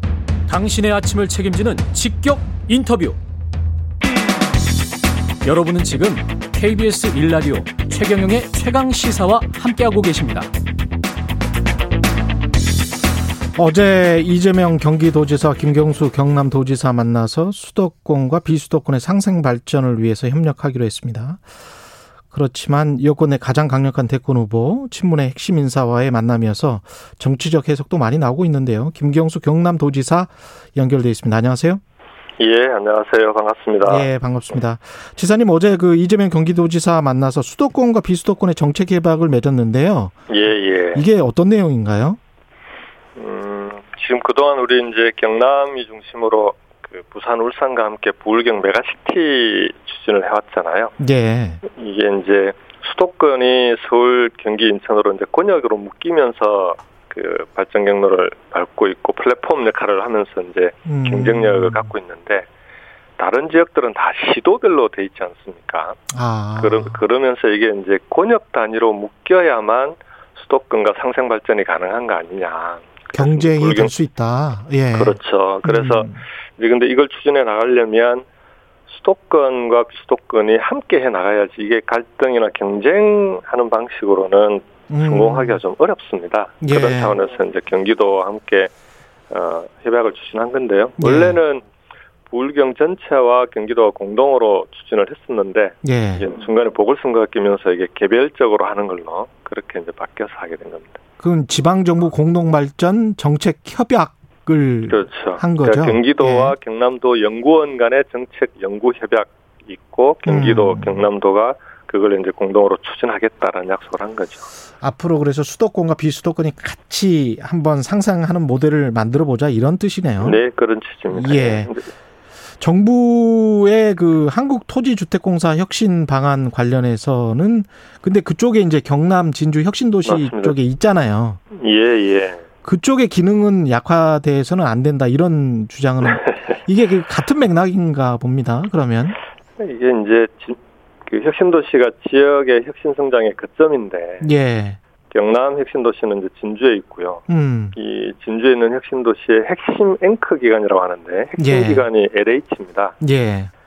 당신의 아침을 책임지는 직격 인터뷰. 여러분은 지금 KBS 일라디오 최경영의 최강 시사와 함께하고 계십니다. 어제 이재명 경기도지사 김경수 경남도지사 만나서 수도권과 비수도권의 상생 발전을 위해서 협력하기로 했습니다. 그렇지만 여권의 가장 강력한 대권 후보 친문의 핵심 인사와의 만남이어서 정치적 해석도 많이 나오고 있는데요. 김경수 경남도지사 연결돼 있습니다. 안녕하세요. 예, 안녕하세요. 반갑습니다. 예, 반갑습니다. 지사님 어제 그 이재명 경기도지사 만나서 수도권과 비수도권의 정책 협약을 맺었는데요. 예, 예. 이게 어떤 내용인가요? 음, 지금 그동안 우리 이제 경남이 중심으로 그 부산, 울산과 함께 부울경 메가시티 추진을 해왔잖아요. 예. 이게 이제 수도권이 서울, 경기, 인천으로 이제 권역으로 묶이면서 그 발전 경로를 밟고 있고 플랫폼 역할을 하면서 이제 음. 경쟁력을 갖고 있는데 다른 지역들은 다 시도별로 돼 있지 않습니까? 아. 그러, 그러면서 이게 이제 권역 단위로 묶여야만 수도권과 상생 발전이 가능한 거 아니냐. 경쟁이 물경- 될 수 있다. 예. 그렇죠. 그래서 음. 이제 근데 이걸 추진해 나가려면 수도권과 비수도권이 함께 해 나가야지 이게 갈등이나 경쟁하는 방식으로는 음. 성공하기가 좀 어렵습니다. 예. 그런 차원에서 이제 경기도와 함께 어, 협약을 추진한 건데요. 예. 원래는 부울경 전체와 경기도가 공동으로 추진을 했었는데 예. 이제 중간에 보궐선거가 끼면서 이게 개별적으로 하는 걸로 그렇게 이제 바뀌어서 하게 된 겁니다. 그건 지방 정부 공동 발전 정책 협약을 그렇죠. 한 거죠? 예. 그러니까 경기도와 경남도 연구원 간의 정책 연구 협약 이 있고 경기도 음. 경남도가 그걸 이제 공동으로 추진하겠다라는 약속을 한 거죠. 앞으로 그래서 수도권과 비수도권이 같이 한번 상상하는 모델을 만들어 보자 이런 뜻이네요. 네, 그런 취지입니다. 예. 근데 정부의 그 한국토지주택공사 혁신 방안 관련해서는 근데 그쪽에 이제 경남 진주 혁신도시 맞습니다. 쪽에 있잖아요. 예, 예. 그쪽의 기능은 약화돼서는 안 된다 이런 주장은 이게 그 같은 맥락인가 봅니다. 그러면 이게 이제 지- 그 혁신도시가 지역의 혁신성장의 거점인데 예, 경남 혁신도시는 이제 진주에 있고요. 음, 이 진주에 있는 혁신도시의 핵심 앵커 기관이라고 하는데 핵심 예. 기관이 LH입니다. 예,